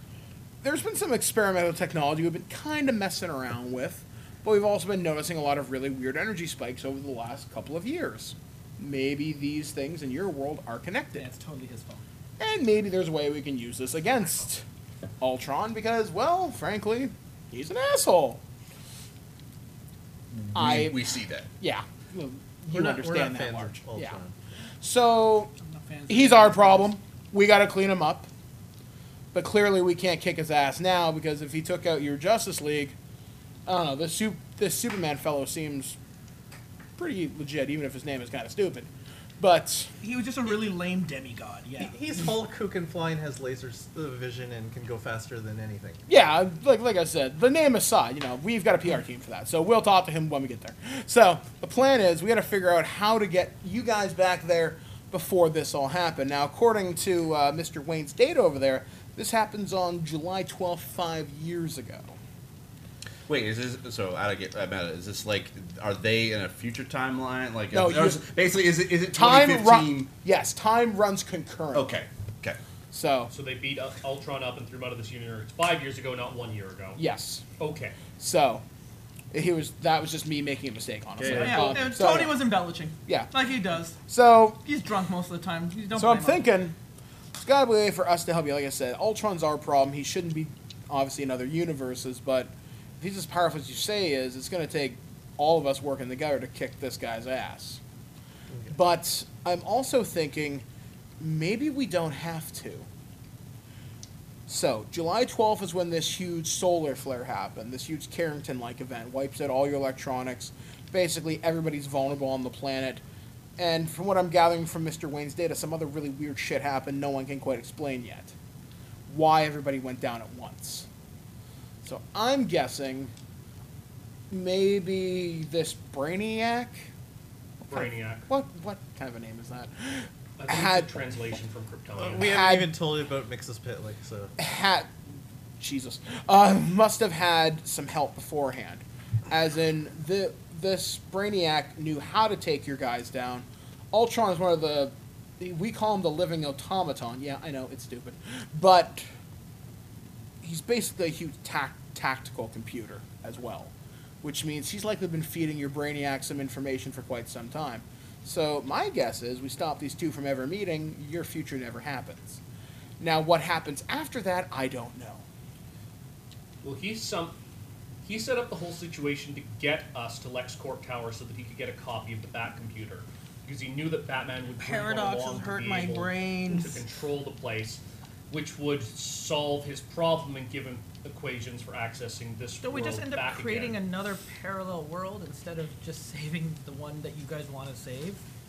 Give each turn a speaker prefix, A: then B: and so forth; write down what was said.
A: there's been some experimental technology we've been kind of messing around with, but we've also been noticing a lot of really weird energy spikes over the last couple of years. Maybe these things in your world are connected.
B: That's totally his fault.
A: And maybe there's a way we can use this against Ultron because, well, frankly, he's an asshole. I-
C: We, we see that.
A: Yeah. You
D: We're not, we're
A: understand that
D: not fans
A: large.
D: of
A: Yeah.
D: Ultron.
A: So
B: I'm not fans of
A: he's
B: that.
A: our problem. We got to clean him up. But clearly, we can't kick his ass now because if he took out your Justice League, I don't know. This sup- this Superman fellow seems pretty legit, even if his name is kind of stupid. But
B: He was just a really lame demigod. Yeah.
D: He- He's Hulk who can fly and has laser s- uh, vision and can go faster than anything.
A: yeah, like like I said, the name aside, you know, we've got a PR team for that, so we'll talk to him when we get there. So the plan is we got to figure out how to get you guys back there before this all happened. Now, according to uh, Mr. Wayne's data over there, this happens on July 12th, five years ago.
E: Wait, is this so? I don't get I'm at it. Is this like? Are they in a future timeline? Like,
A: No,
E: uh,
A: you-
E: basically, is it is it
A: Time
E: 2015?
A: run. Yes, time runs concurrent.
E: Okay, okay.
A: So
F: So they beat up Ultron up and threw him out of this universe five years ago, not one year ago.
A: yes,
F: Okay.
A: so he was. That was just me making a mistake, honestly.
E: Yeah,
B: Yeah,
A: Uh,
B: and
A: so,
B: Tony was embellishing.
A: Yeah.
B: Like he does.
A: So
B: He's drunk most of the time. You don't
A: so I'm
B: blame him.
A: thinking, there's got to be a way for us to help you. Like I said, Ultron's our problem. He shouldn't be, obviously, in other universes. But if he's as powerful as you say he is, it's going to take all of us working together to kick this guy's ass. But I'm also thinking, maybe we don't have to. So July 12th is when this huge solar flare happened. This huge Carrington-like event wipes out all your electronics. Basically, everybody's vulnerable on the planet. And from what I'm gathering from Mr. Wayne's data, some other really weird shit happened no one can quite explain yet. Why everybody went down at once. So I'm guessing maybe this Brainiac?
F: Brainiac.
A: What what kind of a name is that?
F: I think
A: Had-
F: it's a translation from Kryptonian.
D: Uh, We
A: Had-
D: haven't even told you about Mix's Pit, like so.
A: Had Jesus. Uh, must have had some help beforehand. As in the this Brainiac knew how to take your guys down. Ultron is one of the we call him the living automaton. Yeah, I know it's stupid, but he's basically a huge tac- tactical computer as well, which means he's likely been feeding your Brainiac some information for quite some time. So my guess is we stop these two from ever meeting, your future never happens. Now what happens after that, I don't know.
F: Well, he some he set up the whole situation to get us to LexCorp Tower so that he could get a copy of the Bat computer because he knew that Batman would bring one
B: Paradoxes
F: along to
B: hurt
F: be
B: my
F: able
B: brains.
F: to control the place, which would solve his problem and give him equations for accessing this
B: So we
F: world
B: just end up
F: back
B: creating
F: again.
B: another parallel world instead of just saving the one that you guys want to save?